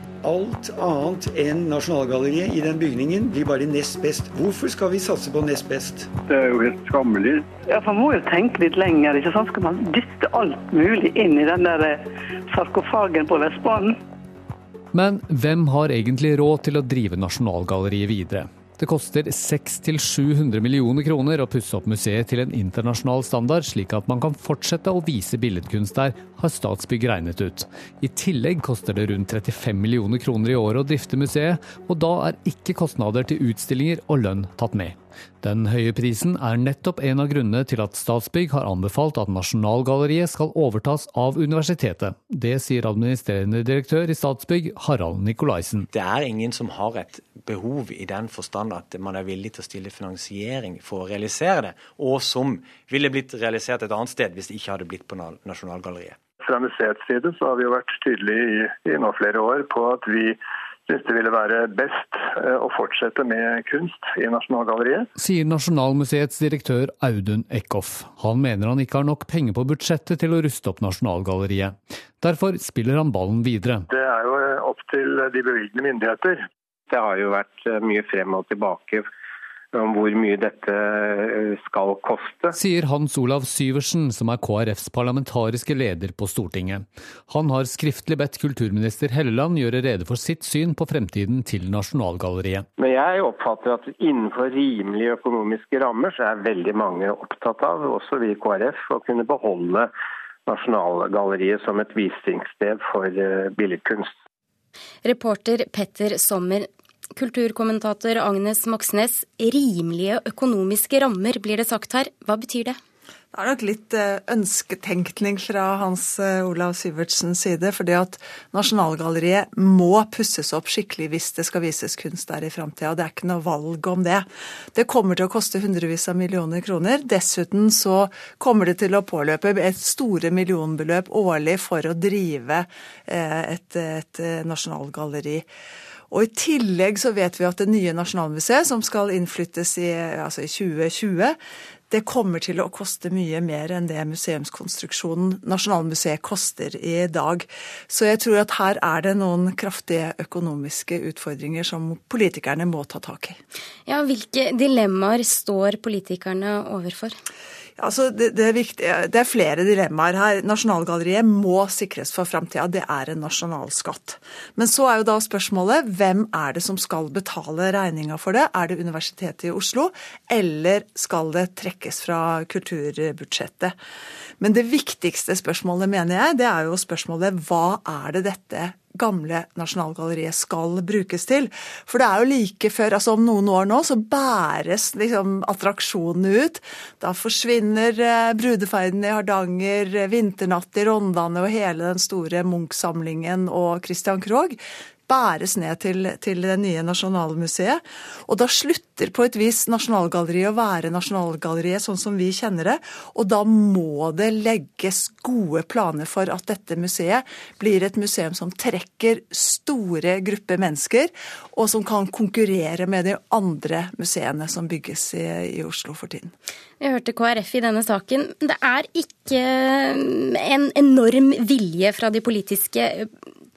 Alt annet enn Nasjonalgalleriet i den bygningen blir bare nest best. Hvorfor skal vi satse på nest best? Det er jo helt skammelig. Ja, Man må jo tenke litt lenger. ikke sant? Skal man dytte alt mulig inn i den der eh, sarkofagen på Vestbanen? Men hvem har egentlig råd til å drive Nasjonalgalleriet videre? Det koster 600-700 millioner kroner å pusse opp museet til en internasjonal standard, slik at man kan fortsette å vise billedkunst der, har Statsbygg regnet ut. I tillegg koster det rundt 35 millioner kroner i året å drifte museet, og da er ikke kostnader til utstillinger og lønn tatt med. Den høye prisen er nettopp en av grunnene til at Statsbygg har anbefalt at Nasjonalgalleriet skal overtas av universitetet. Det sier administrerende direktør i Statsbygg, Harald Nikolaisen. Det er ingen som har et behov i den forstand at man er villig til å stille finansiering for å realisere det, og som ville blitt realisert et annet sted hvis det ikke hadde blitt på Nasjonalgalleriet. Fra museets side så har vi jo vært tydelige i, i nå flere år på at vi syns det ville være best eh, å fortsette med kunst i Nasjonalgalleriet. Sier Nasjonalmuseets direktør Audun Eckhoff. Han mener han ikke har nok penger på budsjettet til å ruste opp Nasjonalgalleriet. Derfor spiller han ballen videre. Det er jo eh, opp til de bevilgende myndigheter. Det har jo vært eh, mye frem og tilbake om hvor mye dette eh, skal koste. Sier Hans Olav Syversen, som er KrFs parlamentariske leder på Stortinget. Han har skriftlig bedt kulturminister Helleland gjøre rede for sitt syn på fremtiden til Nasjonalgalleriet. Men jeg oppfatter at innenfor rimelige økonomiske rammer så er veldig mange opptatt av, også vi i KrF, å kunne beholde Nasjonalgalleriet som et visningssted for eh, billedkunst. Reporter Petter Sommer Kulturkommentator Agnes Moxnes, rimelige økonomiske rammer blir det sagt her. Hva betyr det? Det er nok litt eh, ønsketenkning fra Hans eh, Olav Syvertsens side. fordi at Nasjonalgalleriet må pusses opp skikkelig hvis det skal vises kunst der i framtida. Det er ikke noe valg om det. Det kommer til å koste hundrevis av millioner kroner. Dessuten så kommer det til å påløpe et store millionbeløp årlig for å drive eh, et, et nasjonalgalleri. Og I tillegg så vet vi at det nye Nasjonalmuseet, som skal innflyttes i, altså i 2020, det kommer til å koste mye mer enn det museumskonstruksjonen Nasjonalmuseet koster i dag. Så jeg tror at her er det noen kraftige økonomiske utfordringer som politikerne må ta tak i. Ja, Hvilke dilemmaer står politikerne overfor? Altså, det, det, er det, er flere dilemmaer her. Nasjonalgalleriet må sikres for framtida. Det er en nasjonalskatt. Men så er jo da spørsmålet hvem er det som skal betale regninga for det? Er det Universitetet i Oslo, eller skal det trekkes fra kulturbudsjettet? Men det viktigste spørsmålet, mener jeg, det er jo spørsmålet hva er det dette gamle Nasjonalgalleriet skal brukes til. For det er jo like før, altså om noen år nå, så bæres liksom attraksjonene ut. Da forsvinner eh, brudeferden i Hardanger, Vinternatt i Rondane og hele den store Munch-samlingen og Christian Krogh bæres ned til, til, det nye Nasjonalmuseet. Og da slutter på et vis Nasjonalgalleriet å være Nasjonalgalleriet sånn som vi kjenner det. Og da må det legges gode planer for at dette museet blir et museum som trekker store grupper mennesker, og som kan konkurrere med de andre museene som bygges i, i Oslo for tiden. Vi hørte KrF i denne saken. Det er ikke en enorm vilje fra de politiske